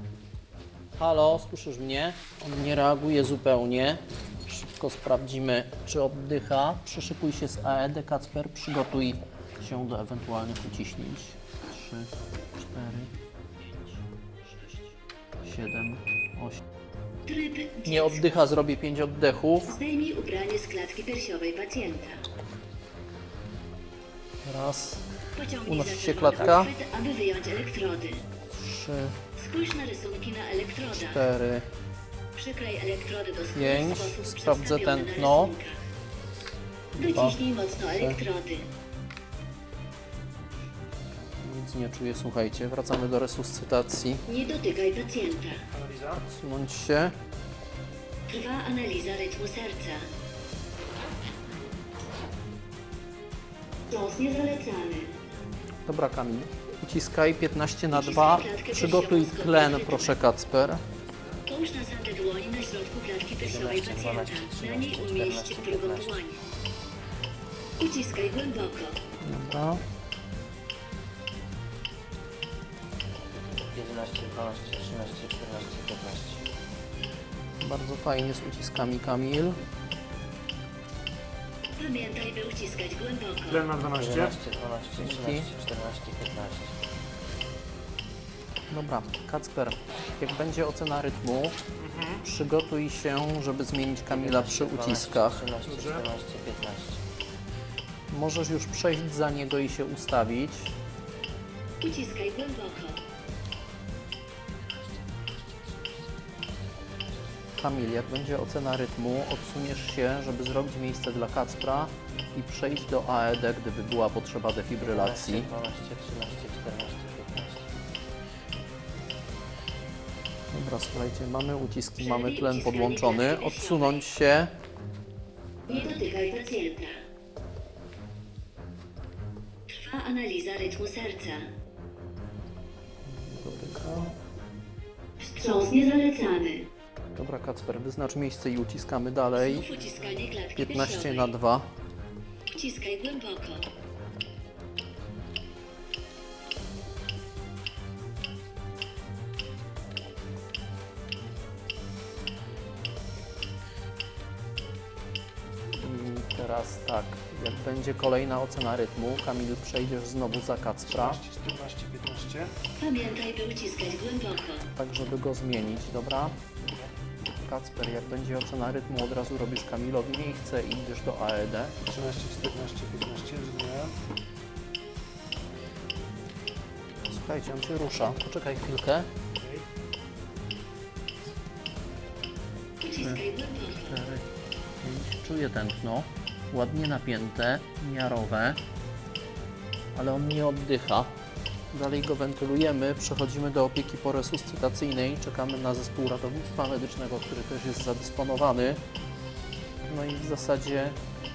Halo, słyszysz mnie? On nie reaguje zupełnie. Szybko sprawdzimy, czy oddycha. Przyszykuj się z AED, Kacper, przygotuj się do ewentualnych uciśnięć. 3, 4, 5, 6, 7, 8. Tryb Nie oddycha, zrobię 5 oddechów. Zdejmij ubranie z klatki piersiowej pacjenta. Raz, Pociągnij Unosi się klatka. uchwyt, aby wyjąć elektrody. trzy, Spójrz na rysunki na elektrodach. cztery. Przyklej elektrody do skóry w Pięć. sposób Sprawdzę przedstawiony na tętno. rysunkach. Dociśnij mocno elektrody. Nic nie czuję, słuchajcie. Wracamy do resuscytacji. Nie dotykaj pacjenta. Odsunąć się. Trwa analiza rytmu serca. Niezalecany. Dobra, Kamil. Uciskaj 15 na 2. Przygotuj tlen, proszę, Kacper. Połóż na sandę dłoni na środku klatki piersiowej pacjenta. Na niej umieść drugą dłoń. Uciskaj głęboko. Dobra. 11, 12, 13, 14, 15. Bardzo fajnie z uciskami, Kamil. Pamiętaj, by uciskać głęboko. Tlen na 12. 11, 12, 13, Dzięki. 14, 15. Dobra, Kacper, jak będzie ocena rytmu, przygotuj się, żeby zmienić Kamila przy 12, uciskach. 13, 14, 15. Możesz już przejść za niego i się ustawić. Uciskaj głęboko. Kamil, jak będzie ocena rytmu, odsuniesz się, żeby zrobić miejsce dla Kacpra i przejść do AED, gdyby była potrzeba defibrylacji. 12, 13, 14, 15. Dobra, słuchajcie, mamy uciski, mamy tlen podłączony. Odsunąć się. Nie dotykaj pacjenta. Trwa analiza rytmu serca. Dotyka. Wstrząs niezalecany. Dobra, Kacper, wyznacz miejsce i uciskamy dalej. Znów uciskanie klatki 15 piersiowej. na 2. Uciskaj głęboko. I teraz tak, jak będzie kolejna ocena rytmu, Kamil, przejdziesz znowu za Kacpra, 13, 14, 15. Pamiętaj, by uciskać głęboko. tak żeby go zmienić, dobra? Kacper, jak będzie ocena rytmu, od razu robisz Kamilowi miejsce i idziesz do AED. 13, 14, 15. Rozumiem. Słuchajcie, on się rusza. Poczekaj chwilkę. Okej. Uciskaj głęboko. 4, 5. Czuję tętno. Ładnie napięte, miarowe, ale on nie oddycha. Dalej go wentylujemy, przechodzimy do opieki poresuscytacyjnej, czekamy na zespół ratownictwa medycznego, który też jest zadysponowany. No i w zasadzie